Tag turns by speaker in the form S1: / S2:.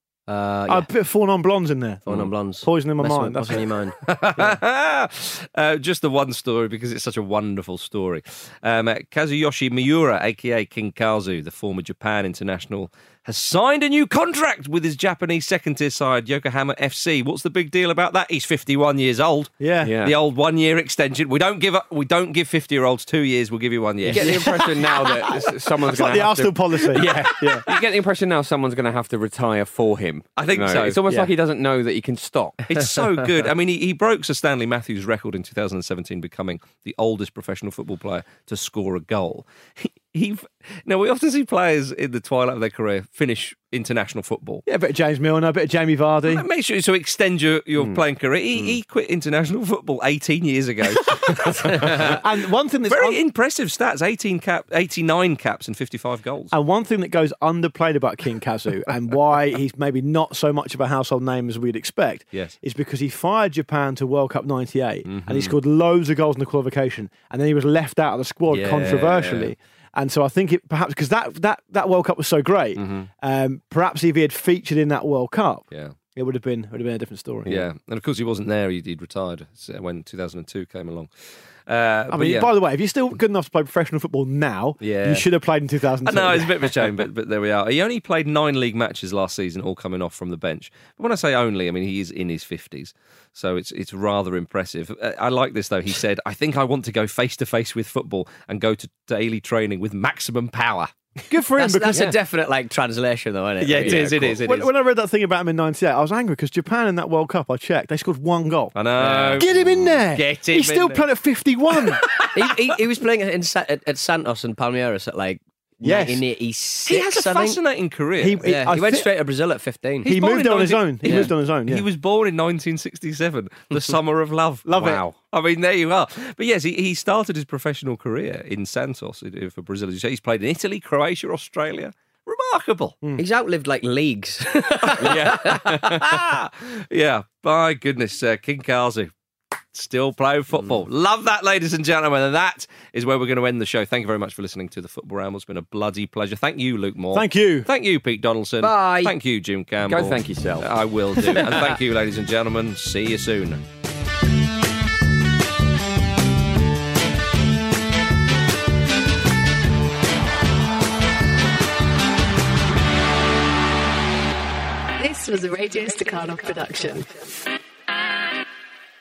S1: Uh,
S2: I
S1: yeah.
S2: put four non blondes in there.
S1: Four non-blondes.
S2: Poison in my mind.
S1: What's in your mind?
S3: uh, just the one story because it's such a wonderful story. Um, uh, Kazuyoshi Miura, aka King Kazu, the former Japan international, has signed a new contract with his Japanese second tier side, Yokohama FC. What's the big deal about that? He's 51 years old.
S2: Yeah.
S4: Yeah.
S3: The old one year extension. We don't give up, we don't give 50 year olds two years. We'll give you one year.
S4: You get the impression now that s- someone's
S2: It's like
S4: going
S2: the
S4: to have
S2: Arsenal
S4: to.
S2: policy.
S4: Yeah,
S2: yeah.
S4: You get the impression now someone's going to have to retire for him.
S3: I think
S4: You know,
S3: so.
S4: It's almost
S2: Yeah.
S4: like he doesn't know that he can stop.
S3: It's so good. I mean, he, he broke Sir Stanley Matthews' record in 2017, becoming the oldest professional football player to score a goal. He, he now we often see players in the twilight of their career finish international football.
S2: Yeah, a bit of James Milner, a bit of Jamie Vardy.
S3: Make sure to extend your, your playing career. He, he quit international football 18 years ago.
S2: and one thing that's
S3: Very
S2: un-
S3: impressive stats: 18 cap, 89 caps, and 55 goals.
S2: And one thing that goes underplayed about King Kazu and why he's maybe not so much of a household name as we'd expect
S3: Yes.
S2: is because he fired Japan to World Cup 98 and
S3: Mm-hmm.
S2: he scored loads of goals in the qualification and then he was left out of the squad
S3: Yeah.
S2: controversially. And so I think it perhaps because that, that, that World Cup was so great, um, perhaps if he had featured in that World Cup,
S3: Mm-hmm. Yeah.
S2: it would have been would have been a different story.
S3: Yeah, and of course he wasn't there. He'd, he'd retired when 2002 came along. Uh,
S2: I mean,
S3: yeah.
S2: by the way, if you're still good enough to play professional football now,
S3: Yeah.
S2: you should have played in 2002.
S3: No, it's a bit of a shame, but but there we are. He only played nine league matches last season, all coming off from the bench. But when I say only, I mean he is in his fifties, so it's it's rather impressive. Uh, I like this though. He said, "I think I want to go face to face with football and go to daily training with maximum power."
S2: Good for him
S1: That's,
S2: because
S1: that's a definite like translation, though, isn't it?
S3: Yeah, it is, it is, it
S2: when,
S3: is.
S2: when I read that thing about him in '98, I was angry because Japan in that World Cup, I checked, they scored one goal.
S3: I know.
S2: Get him in there.
S3: Get him
S2: He's
S3: in
S2: still
S3: there.
S2: playing at 51.
S1: he, he, he was playing in, at, at Santos and Palmeiras at like
S2: Yes.
S1: 1986.
S3: He has a
S1: I think.
S3: fascinating career.
S2: He- he-
S1: Yeah, he went
S2: thi-
S1: straight to Brazil at 15.
S2: he moved
S3: in
S2: on his own. He
S3: Yeah.
S2: moved on his own. Yeah.
S3: He was born in 1967, the summer of love.
S2: Love it.
S3: I mean, there you are. But yes, he, he started his professional career in Santos for Brazil. As you say, he's played in Italy, Croatia, Australia. Remarkable.
S1: He's outlived like leagues.
S3: yeah. yeah. My goodness, uh, King Kazu. Still playing football. Mm. Love that, ladies and gentlemen. And that is where we're going to end the show. Thank you very much for listening to the Football Ramble. It's been a bloody pleasure. Thank you, Luke Moore.
S2: Thank you.
S3: Thank you, Pete Donaldson.
S1: Bye.
S3: Thank you, Jim Campbell.
S4: Go thank yourself.
S3: I will do. and thank you, ladies and gentlemen. See you soon.
S5: This was a Radio Staccato production.